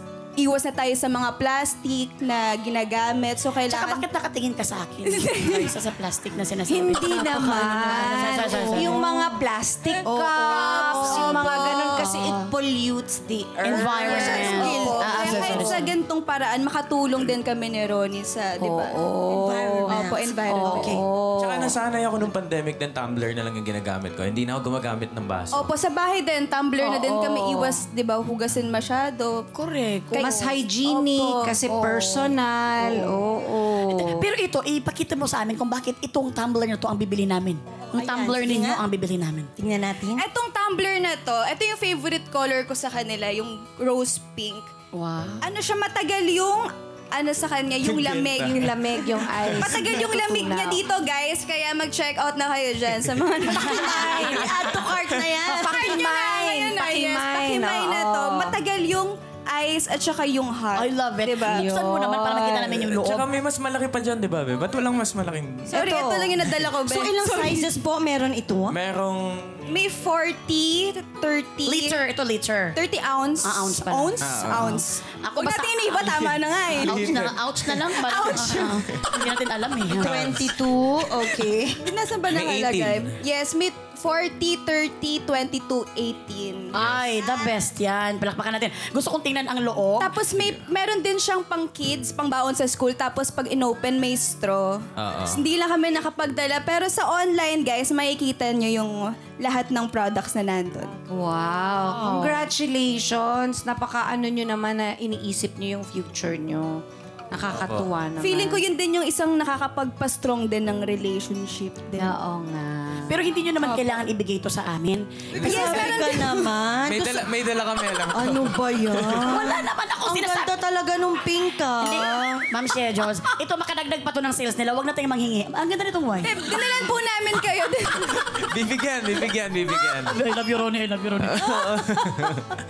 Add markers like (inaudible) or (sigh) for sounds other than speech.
iwas na tayo sa mga plastic na ginagamit. So, Tsaka kailangan... bakit nakatingin ka sa akin? (laughs) Isa sa plastic na sinasabi. Hindi naman. Yung mga plastic cups, yung mga ganun kasi it pollutes the earth. Environment. Ah, Kaya kahit sorry. sa gantong paraan, makatulong din kami ni Ronnie sa, di ba? Environment. Opo, environment. Okay. Tsaka nasanay ako nung pandemic ng Tumblr na lang yung ginagamit ko. Hindi na ako gumagamit ng baso. Opo, sa bahay din, tumbler na din kami iwas, di ba, hugasin masyado. Correct. Mas hygienic, Opo. kasi personal. Oo. Pero ito, ipakita mo sa amin kung bakit itong tumbler na to ang bibili namin. Yung Ayan, tumbler sige ninyo nga. ang bibili namin. Tingnan natin. Etong tumbler na to, ito yung favorite color ko sa kanila, yung rose pink. Wow. Ano siya, matagal yung, ano sa kanya, yung lamig. Yung lamig, yung ice. Matagal yung lamig niya dito, guys. Kaya mag-check out na kayo dyan sa mga. (laughs) I-add to cart na yan. Pakimay. Pakimay, Pakimay na to. oo. Matagal yung ice at saka yung hot. I love it. Diba? Buksan mo naman para makita namin yung loob. Tsaka may mas malaki pa dyan, di ba, be? Ba't walang mas malaking... Sorry, ito, lang yung nadala ko, Ben. So ilang Sorry. sizes po meron ito? Merong... May 40, 30... Liter, ito liter. 30 ounce. Ah, ounce pala. Ounce? Ah, ounce. Ako Huwag basta- natin iniba, tama na nga eh. Ouch na, ouch na lang. Parang, Ouch. ah, ah. hindi natin alam eh. 22, okay. Nasaan ba nakalagay? Yes, may 40, 30, 22, 18. Ay, the best yan. Palakpakan natin. Gusto kong tingnan ang loob. Tapos may meron din siyang pang kids, pang baon sa school. Tapos pag inopen may straw. Oo. Hindi lang kami nakapagdala. Pero sa online, guys, makikita nyo yung lahat ng products na nandun. Wow. Congratulations. Napaka ano nyo naman na iniisip nyo yung future nyo. Nakakatuwa naman. Feeling ko yun din yung isang nakakapagpa-strong din ng relationship din. Oo nga. Pero hindi nyo naman kailangan ibigay ito sa amin. Yes, meron ka naman. May dala, may dala kami alam. Ano ba yan? Wala naman ako Ang sinasabi. ganda talaga nung pink ah. Ma'am Shea Jones, ito makadagdag pa to ng sales nila. Huwag na tayong manghingi. Ang ganda nitong wine. Eh, dinalan po namin kayo. (laughs) Bibigyan, bibigyan, bibigyan. (laughs) I love you, Ronnie. I love you, Ronnie.